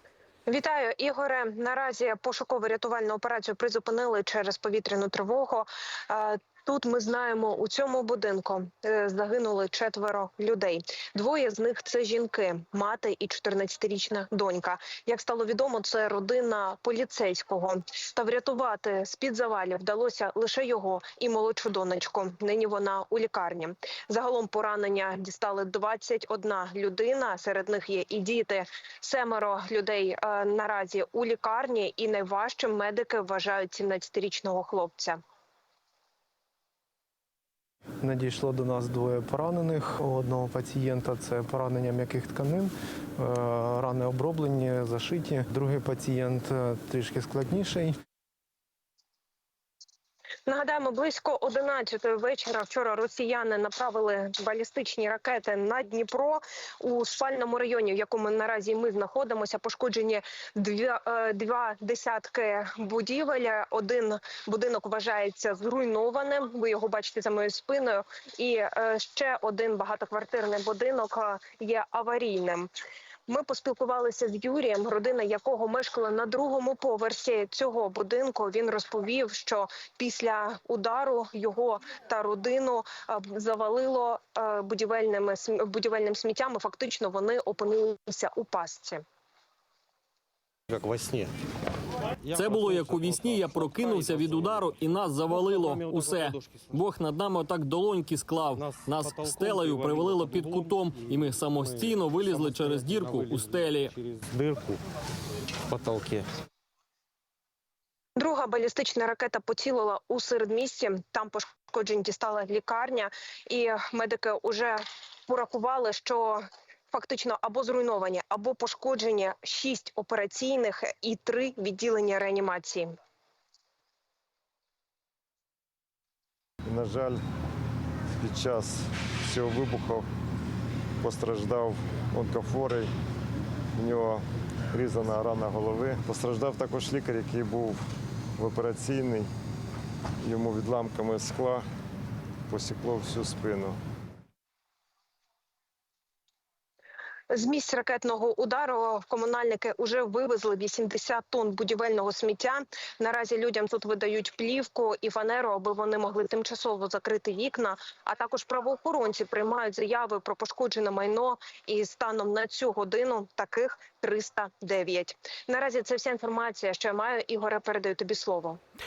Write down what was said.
Вітаю, Ігоре. Наразі пошуково рятувальну операцію призупинили через повітряну тривогу. Тут ми знаємо, у цьому будинку е, загинули четверо людей. Двоє з них це жінки, мати і 14-річна донька. Як стало відомо, це родина поліцейського. Та врятувати з під завалів вдалося лише його і молодшу донечку. Нині вона у лікарні. Загалом поранення дістали 21 людина. Серед них є і діти. Семеро людей е, наразі у лікарні, і найважчим медики вважають 17-річного хлопця. Надійшло до нас двоє поранених. У одного пацієнта це поранення м'яких тканин, е, рани оброблені, зашиті. Другий пацієнт е, трішки складніший. Нагадаємо, близько 11 вечора вчора росіяни направили балістичні ракети на Дніпро у спальному районі, в якому наразі ми знаходимося. Пошкоджені дві, е, два десятки будівель. Один будинок вважається зруйнованим. Ви його бачите за моєю спиною. І е, ще один багатоквартирний будинок е, є аварійним. Ми поспілкувалися з Юрієм, родина якого мешкала на другому поверсі цього будинку. Він розповів, що після удару його та родину е, завалило е, будівельними будівельним сміттям. Фактично вони опинилися у пастці. Як во сні. Це було як у вісні. Я прокинувся від удару, і нас завалило усе. Бог над нами отак долоньки склав. Нас стелею привалило під кутом, і ми самостійно вилізли через дірку у стелі. Через дирку в потолке. Друга балістична ракета поцілила у середмісті. Там пошкоджень дістала лікарня, і медики вже порахували, що фактично або зруйновані, або пошкоджені шість операційних і три відділення реанімації. На жаль, під час цього вибуху постраждав онкофорий, у нього різана рана голови. Постраждав також лікар, який був в операційній. Йому відламками скла посікло всю спину. З місць ракетного удару комунальники вже вивезли 80 тонн будівельного сміття. Наразі людям тут видають плівку і фанеру, аби вони могли тимчасово закрити вікна. А також правоохоронці приймають заяви про пошкоджене майно. І станом на цю годину таких 309. Наразі це вся інформація, що я маю. Ігоре, передаю тобі слово.